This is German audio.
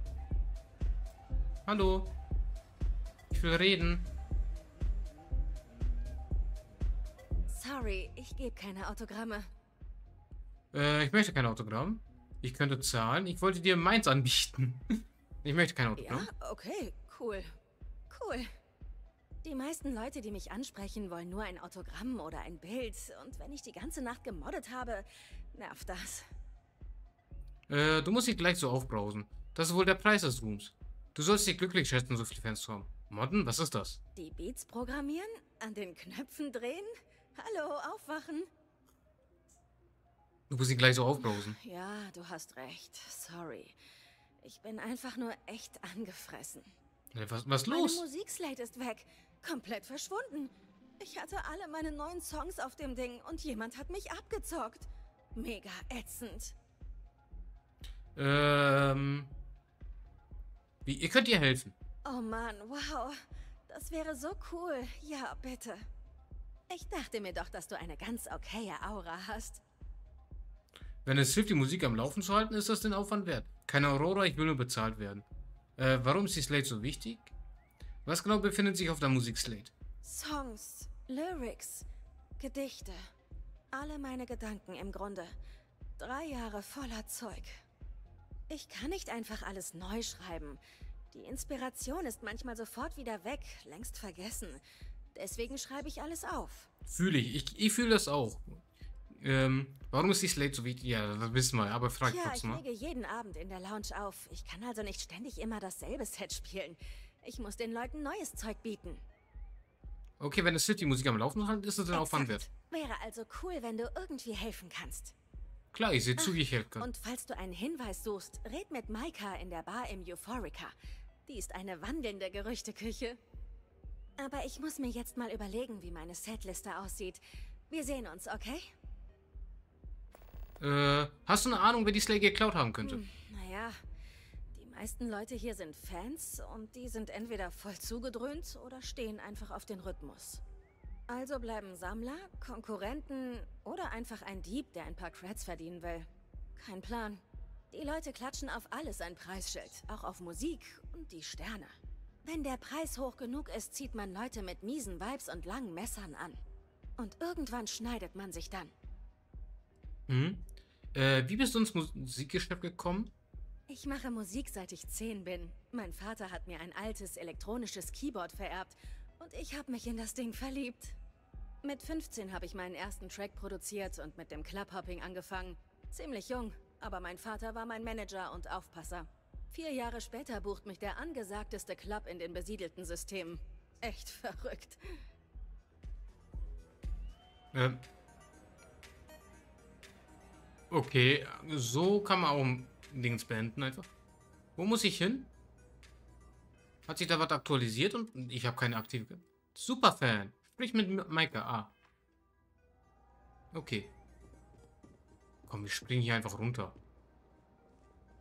Hallo. Ich will reden. Sorry, ich gebe keine Autogramme. Äh, ich möchte kein Autogramm. Ich könnte zahlen. Ich wollte dir meins anbieten. ich möchte kein Autogramm. Ja, okay, cool. Cool. Die meisten Leute, die mich ansprechen, wollen nur ein Autogramm oder ein Bild. Und wenn ich die ganze Nacht gemoddet habe, nervt das. Äh, du musst dich gleich so aufbrausen. Das ist wohl der Preis des Ruhms. Du sollst dich glücklich schätzen, so viele Fans zu haben. Modden? Was ist das? Die Beats programmieren? An den Knöpfen drehen? Hallo, aufwachen? Du musst dich gleich so aufbrausen. Ja, du hast recht. Sorry. Ich bin einfach nur echt angefressen. Was, was Meine los? Musikslate ist weg. Komplett verschwunden. Ich hatte alle meine neuen Songs auf dem Ding und jemand hat mich abgezockt. Mega ätzend. Ähm. Wie, ihr könnt ihr helfen. Oh Mann, wow. Das wäre so cool. Ja, bitte. Ich dachte mir doch, dass du eine ganz okaye Aura hast. Wenn es hilft, die Musik am Laufen zu halten, ist das den Aufwand wert. Keine Aurora, ich will nur bezahlt werden. Äh, warum ist die Slate so wichtig? Was genau befindet sich auf der Musikslate? Songs, Lyrics, Gedichte. Alle meine Gedanken im Grunde. Drei Jahre voller Zeug. Ich kann nicht einfach alles neu schreiben. Die Inspiration ist manchmal sofort wieder weg, längst vergessen. Deswegen schreibe ich alles auf. Fühle ich. Ich, ich fühle das auch. Ähm, warum ist die Slate so wichtig? Ja, das wissen wir, aber frag Tja, ich trotzdem mal. lege jeden Abend in der Lounge auf. Ich kann also nicht ständig immer dasselbe Set spielen. Ich muss den Leuten neues Zeug bieten. Okay, wenn es hilft, die Musik am Laufen halten, ist es den Aufwand wert. Wäre also cool, wenn du irgendwie helfen kannst. Klar, ich sehe zu, wie ich helfen kann. Und falls du einen Hinweis suchst, red mit Maika in der Bar im Euphorica. Die ist eine wandelnde Gerüchteküche. Aber ich muss mir jetzt mal überlegen, wie meine Setliste aussieht. Wir sehen uns, okay? Äh, hast du eine Ahnung, wer die Slate geklaut haben könnte? Hm, naja, die meisten Leute hier sind Fans und die sind entweder voll zugedröhnt oder stehen einfach auf den Rhythmus. Also bleiben Sammler, Konkurrenten oder einfach ein Dieb, der ein paar Creds verdienen will. Kein Plan. Die Leute klatschen auf alles ein Preisschild, auch auf Musik und die Sterne. Wenn der Preis hoch genug ist, zieht man Leute mit miesen Vibes und langen Messern an. Und irgendwann schneidet man sich dann. Hm? Äh, wie bist du ins Musikgeschäft gekommen? Ich mache Musik seit ich zehn bin. Mein Vater hat mir ein altes elektronisches Keyboard vererbt und ich habe mich in das Ding verliebt. Mit 15 habe ich meinen ersten Track produziert und mit dem Clubhopping angefangen. Ziemlich jung, aber mein Vater war mein Manager und Aufpasser. Vier Jahre später bucht mich der angesagteste Club in den besiedelten Systemen. Echt verrückt. Ähm. Okay, so kann man auch Dings beenden einfach. Wo muss ich hin? Hat sich da was aktualisiert und ich habe keine aktive. Superfan. Sprich mit Maika. Ah. Okay. Komm, ich springe hier einfach runter.